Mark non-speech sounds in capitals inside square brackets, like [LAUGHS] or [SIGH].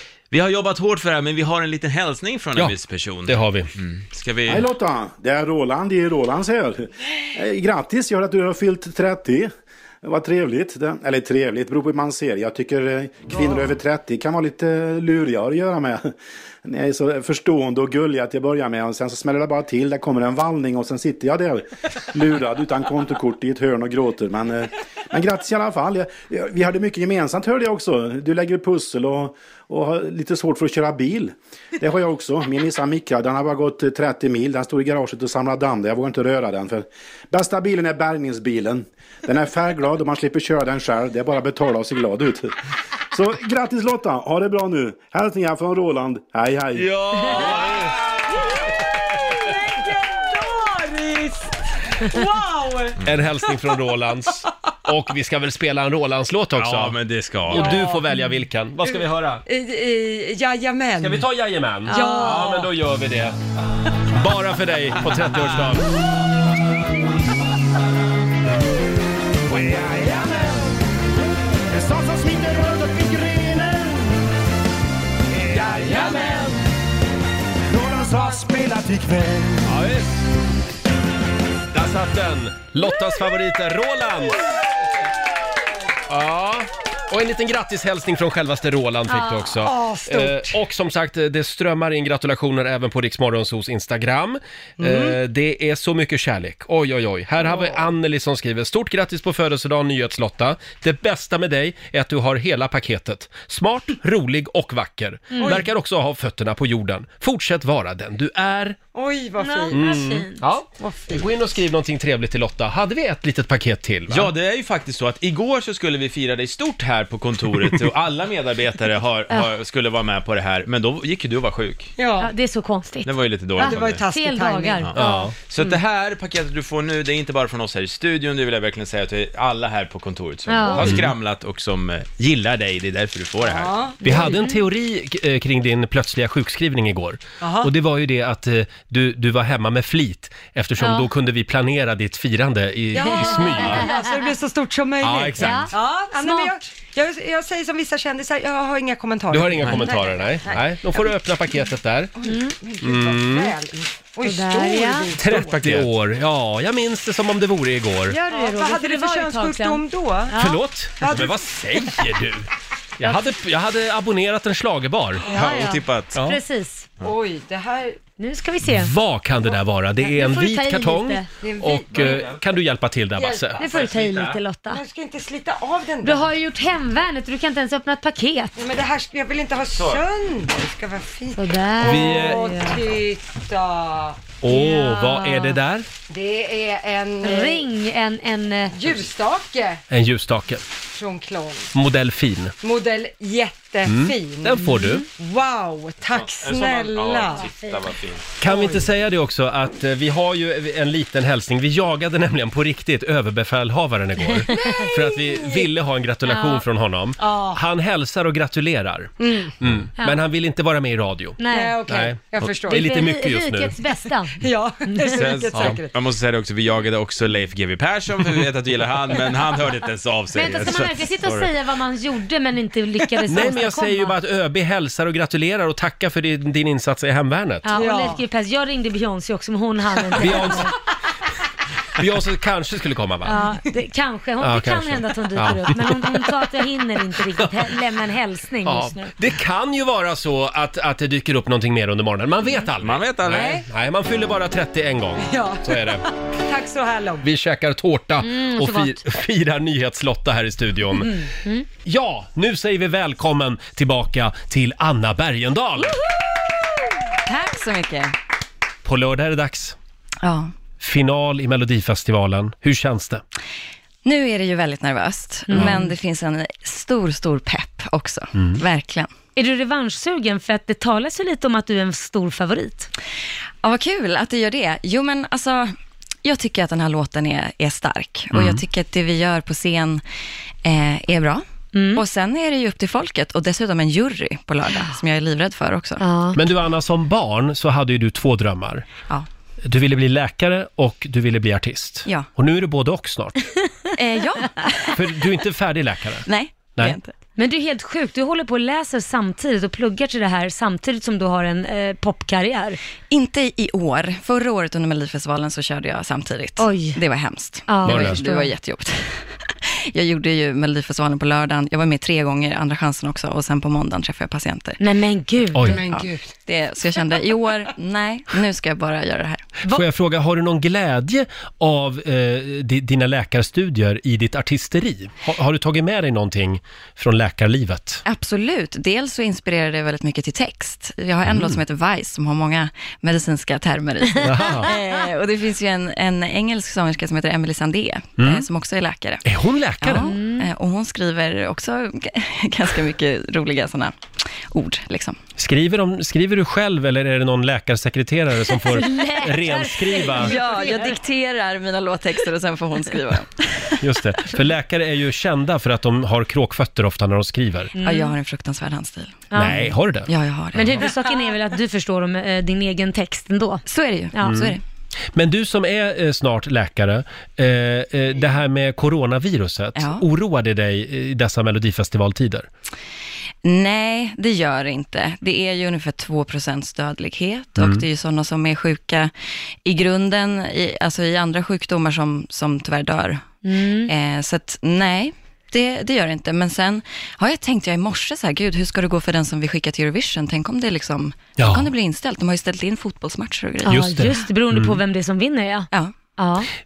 vi har jobbat hårt för det här, men vi har en liten hälsning från Ja, en viss person. Mm. det har vi. Ska vi... Hej Lotta! Det är Roland i Rolands här. Eh, Grattis, gör att du har fyllt 30. Vad trevligt. Det- Eller trevligt, beror på hur man ser. Jag tycker eh, kvinnor över 30 kan vara lite eh, luriga att göra med. [LAUGHS] Ni är så förstående och gulliga till att börja med och sen så smäller det bara till. Det kommer en vallning och sen sitter jag där [LAUGHS] lurad utan kontokort i ett hörn och gråter. Men, eh, men grattis i alla fall. Jag- jag- Vi hade mycket gemensamt hörde jag också. Du lägger pussel och, och har lite svårt för att köra bil. Det har jag också. Min Nissan Micra, den har bara gått eh, 30 mil. Den står i garaget och samlar damm. där. Jag vågar inte röra den. För bästa bilen är bärgningsbilen. Den är färgglad och man slipper köra den själv. Det är bara att betala och se glad ut. Så grattis Lotta, ha det bra nu. Hälsningar från Roland. Hej hej! Legendariskt! Wow! En hälsning från Rolands. Och vi ska väl spela en Rolandslåt också? Ja, men det ska Och du får välja vilken. Vad ska vi höra? I, i, jajamän. Ska vi ta Jajamän? Ja. ja, men då gör vi det. Bara för dig på 30-årsdagen. Där satt den! Lottas favoriter Roland! Ja, och en liten grattishälsning från självaste Roland fick du också. Ah, stort. Eh, och som sagt, eh, det strömmar in gratulationer även på Riksmorgonsos Instagram. Mm. Eh, det är så mycket kärlek. Oj, oj, oj. Här har vi Anneli som skriver, stort grattis på födelsedagen Nyhetslotta. Det bästa med dig är att du har hela paketet. Smart, rolig och vacker. Mm. Verkar också ha fötterna på jorden. Fortsätt vara den du är. Oj, vad Ja, fint. vad fint. Mm. Ja, Vad fint. gå in och skriv någonting trevligt till Lotta. Hade vi ett litet paket till? Va? Ja, det är ju faktiskt så att igår så skulle vi fira dig stort här på kontoret och alla medarbetare [LAUGHS] har, har, skulle vara med på det här, men då gick ju du och var sjuk. Ja, Ja, det är så konstigt. Det var ju lite dåligt. Va? det var ju av dig. taskig Fel timing. Mm. dagar. Ja. Så att det här paketet du får nu, det är inte bara från oss här i studion, det vill jag verkligen säga till alla här på kontoret som Ja. har skramlat och som eh, gillar dig, det är därför du får det här. Mm. Ja. Vi hade en teori eh, kring din plötsliga sjukskrivning igår. Jaha. Och det var ju det att eh, du, du var hemma med flit eftersom Ja. då kunde vi planera ditt firande i, i smyg. Ja, så det blir så stort som möjligt. Ja, exakt. Ja, ja, men jag, Snart. Jag, jag säger som vissa kändisar, jag har inga kommentarer. Du har inga kommentarer, nej. nej. Då får du öppna paketet där. Mm. Oj, Sådär, stor ja. bit. 30 år, ja, jag minns det som om det vore igår. Gör du det Ja, Roger? vad hade du det för var ett tag könssjukdom sedan. då? Ja. Förlåt? Ja, du- Men vad säger du? Jag hade, jag hade abonnerat en schlagerbar. Ja, ja. Otippat. Ja. Precis. Oj, det här... Nu ska vi se. Vad kan det där vara? Det är Nu en får du ta vit i kartong lite. Det är en vit- och eh, kan du hjälpa till där Basse? Nu får du ta i lite Lotta. Jag ska inte slita av den Du där. har ju gjort hemvärnet, du kan inte ens öppna ett paket. Nej, men det här, ska- jag vill inte ha sönder. Det ska vara fint. Sådär. Vi, eh, Åh, titta! Åh, vad är det där? Det är en eh, Ring en, en... eh, ljusstake En ljusstake. från Klon. Modell fin. Modell jättefin. Mm. Den får du. Wow, tack snälla! titta vad fint. Kan vi inte säga det också att eh, vi har ju en liten hälsning. Vi jagade nämligen på riktigt överbefälhavaren [LAUGHS] igår. för att vi ville ha en gratulation Ja. från honom. Ja. Han hälsar och gratulerar. Mm. Ja. Men han vill inte vara med i radio. Nej, Nej. okej. Jag Och förstår. Det är lite ri- mycket just nu. Rikets [LAUGHS] bästa. Mm. Ja, det är Sen, riktigt ja, säkert. man måste säga det också, vi jagade också Leif GW Persson för vi vet att du gillar han, men han hörde inte ens av sig. Vänta, ska man verkligen sitta och Sorry. säga vad man gjorde men inte lyckades Nej, men jag åstadkomma? säger ju bara att ÖB hälsar och gratulerar och tackar för din, din insats i hemvärnet. Ja, och Ja. Leif GW Persson. Jag ringde Beyoncé också, men hon hann inte. Beyoncé, Beyoncé kanske skulle komma, va? Ja, det, kanske. Hon, Ja, det kanske. kan hända att hon dyker Ja. upp, men hon, hon sa att jag hinner inte riktigt he- lämna en hälsning Ja, just nu. det kan ju vara så att, att det dyker upp någonting mer under morgonen. Man vet aldrig. Mm. Man vet aldrig. Nej, nej, man fyller bara 30 en gång. Ja. Så är det. Tack så här långt. Vi käkar tårta och så fir, firar nyhetslotta här i studion. Mm. Ja, nu säger vi välkommen tillbaka till Anna Bergendahl. Tack så mycket. På lördag är det dags. Ja. Final i Melodifestivalen. Hur känns det? Nu är det ju väldigt nervöst, men det finns en stor, stor pepp också. Verkligen. Är du revanschsugen? För att det talas ju lite om att du är en stor favorit. Ja, vad kul att du gör det. Jo, men alltså, jag tycker att den här låten är, är stark och jag tycker att det vi gör på scen eh, är bra. Och sen är det ju upp till folket och dessutom en jury på lördag som jag är livrädd för också. Ja. Men du Anna, som barn så hade ju du två drömmar. Ja. Du ville bli läkare och du ville bli artist. Ja. Och nu är du både och snart. Eh, ja. För du är inte färdig läkare. Nej, det är Nej. jag inte. Men du är helt sjuk. Du håller på och läser samtidigt och pluggar till det här samtidigt som du har en eh, popkarriär. Inte i år. Förra året under Melodifestivalen så körde jag samtidigt. Oj. Det var hemskt. Ja, det, jag var, förstår. det var jättejobbigt. [LAUGHS] Jag gjorde ju Melodifestivalen på lördagen. Jag var med tre gånger, andra chansen också, och sen på måndagen träffade jag patienter. Nej men gud. Oj. Det, så jag kände, i år, nej, nu ska jag bara göra det här. Får jag fråga, har du någon glädje av eh, di- dina läkarstudier i ditt artisteri? Har, har du tagit med dig någonting från läkarlivet? Absolut. Dels så inspirerar det väldigt mycket till text. Jag har en Mm. låt som heter Vice, som har många medicinska termer i sig. Jaha. Eh, och det finns ju en, en engelsk sångerska som heter Emily Sandé, eh, som också är läkare. Mm. Är hon läkare? Ja, eh, och hon skriver också g- [LAUGHS] ganska mycket roliga sådana ord. Liksom. Skriver, de, skriver du själv eller är det någon läkarsekreterare som [LAUGHS] [LAUGHS] får renskriva? Ja, jag dikterar mina låttexter och sen får hon skriva dem. Just det. För läkare är ju kända för att de har kråkfötter ofta när de skriver. Ja, jag har en fruktansvärd handstil. Nej, har du det? Ja, jag har det. Men huvudsaken är väl att du förstår om eh, din egen text ändå. Så är det ju. Så är det. Men du som är eh, snart läkare, eh, eh, det här med coronaviruset, Ja. oroar det dig i dessa melodifestivaltider? Nej, det gör det inte. Det är ju ungefär 2% dödlighet Mm. och det är ju sådana som är sjuka i grunden, i, alltså i andra sjukdomar som, som tyvärr dör. Mm. Eh, så att nej, det, det gör det inte. Men sen har jag tänkt, jag i morse så här, gud hur ska det gå för den som vi skickar till Eurovision? Tänk om det liksom, Ja. tänk om det blir inställt. De har ju ställt in fotbollsmatcher och grejer. Ja, Just just det. det. Mm. beroende på vem det är som vinner ja. Ja. Ja,